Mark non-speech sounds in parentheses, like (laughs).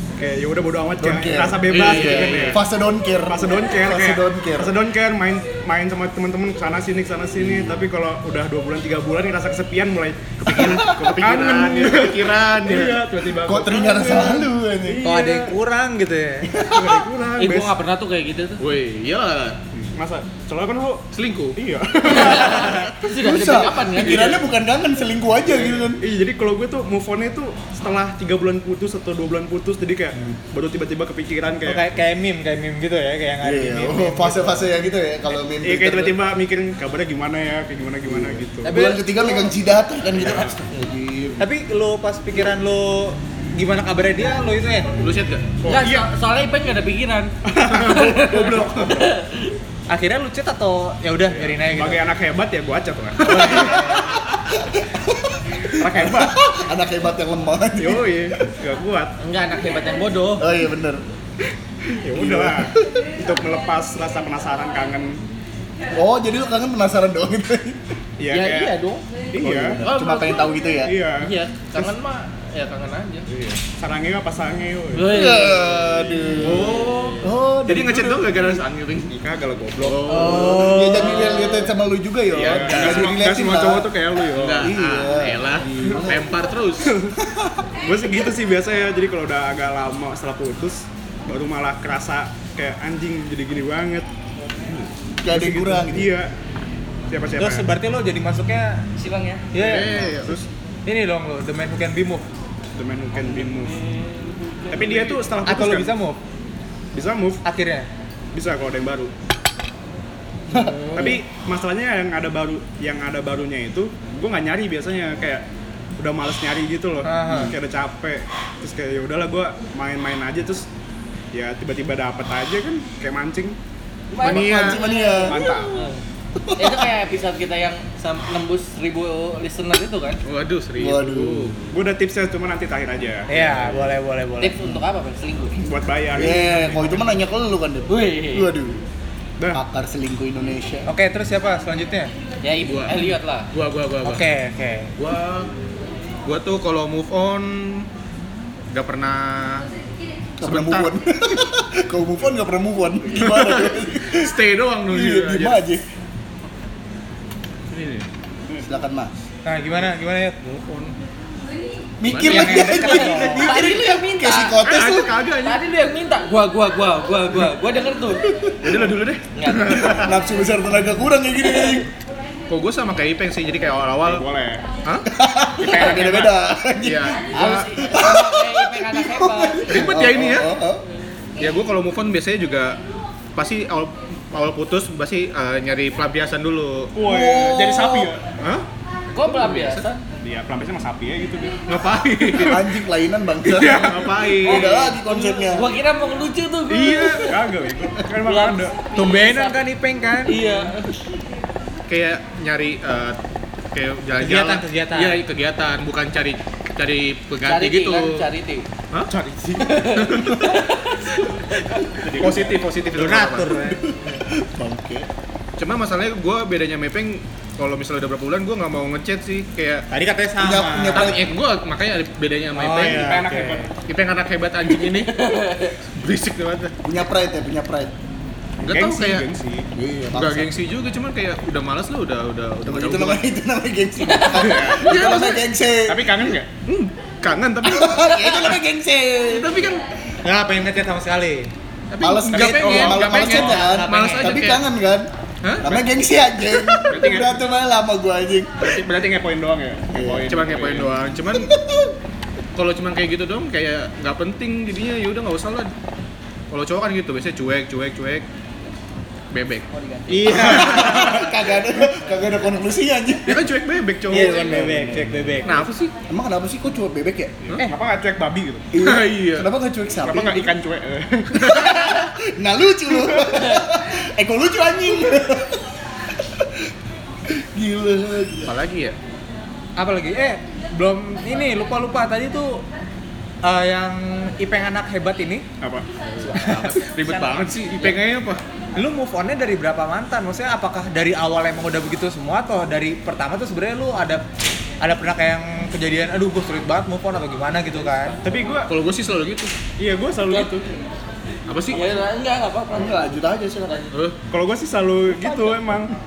kayak ya udah bodo amat Don't kayak care. rasa bebas Iya, gitu kan iya, ya Fase don't care. rasa don't care Fase kayak don't care. rasa don't care main main sama temen-temen kesana sini kesana sini tapi kalau udah dua bulan tiga bulan nih rasa kesepian mulai kepikiran (laughs) (laughs) Kepikiran, ya, kepikiran ya. iya tiba-tiba Iya. Kok teringat selalu ini. Kok ada yang kurang gitu ya? kurang Eh, gue bes- gak pernah tuh kayak gitu tuh. Woi, iyalah masa celah kan lu selingkuh. iya (laughs) Terus udah bisa Susah. kapan kan? Pikirannya bukan kangen selingkuh aja gitu kan. Iya jadi kalau gue tuh move onnya tuh setelah tiga bulan putus atau dua bulan putus jadi kayak Hmm. baru tiba-tiba Oh, kepikiran kayak kayak kayak meme, kayak meme gitu ya, kayak yang ada di Iya, meme. oh, fase-fase yang gitu ya kalau mimpi. Iya kayak tiba-tiba mikirin kabarnya gimana ya, kayak gimana gimana Iya. gitu. Tapi- bulan ketiga megang cidata kan (laughs) gitu. Astagfirullahaladzim. Tapi lo pas pikiran lo gimana kabarnya dia, lo itu ya? Lu chat gak? Enggak, so- soalnya Ipen gak ada pikiran. Akhirnya lu chat atau ya udah biarin aja gitu. Sebagai anak hebat ya gue acak lah. anak hebat, Anak hebat yang lemah. yo gak kuat. Enggak, anak hebat yang bodoh. Oh iya bener. Ya udah lah. untuk melepas rasa penasaran kangen. Oh jadi lu kangen penasaran doang gitu. Iya ya kayak iya dong. iya Oh, Cuma maksud- pengen tahu gitu ya. iya. Iya, kangen mah ya kangen aja. Iya. Sarangnya apa pasangnya yo. Woi. Aduh. Oh, Oh, jadi ngechat dong gak gara-gara angin Kagak lo goblok. Oh, ya jadi liatin sama lu juga ya. Iya, jadi gak semua, gak related semua lah. cowok tuh kayak lu yo. Enggak, iya. ah, elah, lempar terus. gue sih gitu sih biasanya jadi kalau udah agak lama setelah putus baru malah kerasa kayak anjing jadi gini banget Gak ada Terus yang gitu, kurang gitu. iya siapa siapa Terus berarti lo jadi masuknya Silang ya. ya Eh, terus ini dong lo the man who can be moved. the man who can be moved tapi dia tuh setelah putus Atau lo kan, bisa move bisa move akhirnya. bisa kalau ada yang baru Oh. tapi masalahnya yang ada baru yang ada barunya itu gue nggak nyari biasanya kayak udah males nyari gitu loh Aha. kayak udah capek terus kayak ya udahlah gue main-main aja terus ya tiba-tiba dapet aja kan kayak mancing Mania. Mania. mantap ya? Eh, itu kayak episode kita yang sam- nembus 1000 listener itu kan. Waduh, serius. Waduh. Gue udah tipsnya, cuma nanti terakhir aja Iya, boleh boleh boleh. Tips untuk apa, Pak? Selingkuh. Buat bayar Eh, kalau itu mah nanya ke lu kan, Dep. Wih. Waduh. Dah, Pakar selingkuh Indonesia. Oke, terus siapa selanjutnya? Ya Ibu Gua. Elliot lah. Gua, gua, gua, gua. Oke, oke. Gua, gua tuh kalau move on gak pernah Gak pernah move on. (laughs) Kalau move on gak pernah move (laughs) on. Gimana? stay doang Oh, dulu. aja. Iya, diem aja. Ini nih, Silakan, Mas. Nah, gimana gimana ya? move on. Mikir Iya, Yang lagi. dekat dong. Tadi lu yang minta. Kayak psikotes Ah, lu. itu kagak aja. Tadi lu yang minta. Gua gua gua gua gua gua denger tuh. Jadi lo Ya dulu deh. Enggak. Nafsu besar tenaga kurang kayak Iya, gini. anjing. Kok gua sama kayak Ipeng sih, jadi kayak awal-awal. boleh Hah? Beda-beda. Iya. Harus sama kayak Ipeng anak hebat. Ribet ya ini ya. Oh, oh, oh. Ya gue kalau move on biasanya juga pasti awal awal putus pasti eh, nyari pelampiasan dulu. Woi, Oh. jadi sapi ya? Hah? Gua belum biasa. Iya, pelampasnya sama sapi ya gitu dia Ngapain? (laughs) Anjing lainan bangsa. Iya. Ngapain? Beda lagi konsepnya. Gua kira mau lucu tuh gua. Iya, kagak Bego. Kan emang Belum. ada Tumbenan kan Ipeng kan? Iya. Kayak nyari eh, kayak jalan-jalan. Kegiatan, kegiatan. Iya, kegiatan, bukan cari cari pengganti Cari gitu. gitu. Cari tim. Hah? Cari sih Positif, positif itu Donatur. apa-apa. ya. Bangke. Cuma masalahnya gue bedanya Mepeng kalau misalnya udah berapa bulan gue nggak mau ngechat sih kayak Tadi katanya sama. Punya- punya tapi eh, gue makanya ada bedanya sama Oh, Ipeng. iya, Ipeng anak ya, oke. hebat. Ipeng anak hebat anjing (laughs) ini. Berisik banget. Punya pride ya, punya pride. Gak tau Gengsi, kayak gengsi Iya, Gak gengsi juga, cuman kayak udah males lu udah udah udah Itu gak ada itu hubungan. namanya itu namanya gengsi. Iya. Itu namanya gengsi. Ah, Tapi kangen nggak? Hmm, kangen tapi Itu namanya gengsi. tapi kan Nggak Ya, pengen ngechat sama sekali. tapi Males nggak ngechat, pengen, oh, nggak males pengen. ngechat kan? Males aja Tapi kayak- kangen kan? Hah? Namanya gengsi anjing. nggak- Berantem aja lama gua anjing. Berarti, berarti ngepoin doang ya? Ngepoin Cuman ngepoin doang, (laughs) cuman kalau cuman kayak gitu doang kayak nggak penting jadinya ya udah nggak usah lah. Kalau cowok kan gitu biasanya cuek cuek cuek bebek. Iya. Kagak ada kagak ada konklusinya anjing. Ya kan cuek bebek cowok. Iya, cuek bebek, cuek bebek. Nah apa sih? Emang kenapa sih kok cuek bebek ya? Eh, kenapa nggak cuek babi gitu? Iya. Kenapa gak cuek Kenapa sapi? nggak ikan cuek? (laughs) Eh, Nah lucu lu. Eko lucu anjing. Gila. Apalagi ya? Apalagi eh belum ini lupa-lupa tadi tuh eh, yang Ipeng anak hebat ini Apa? Ribet banget sih. IPK-nya apa? lu move onnya dari berapa mantan? Maksudnya apakah dari awal emang udah begitu semua atau dari pertama tuh sebenarnya lu ada ada pernah kayak yang kejadian aduh gue sulit banget move on atau gimana gitu kan tapi gue Kalau gue sih selalu gitu. iya gue selalu gitu Apa sih? Ya, enggak, enggak apa-apa. Ini lanjut aja silakan. Eh, kalau gue sih selalu gitu emang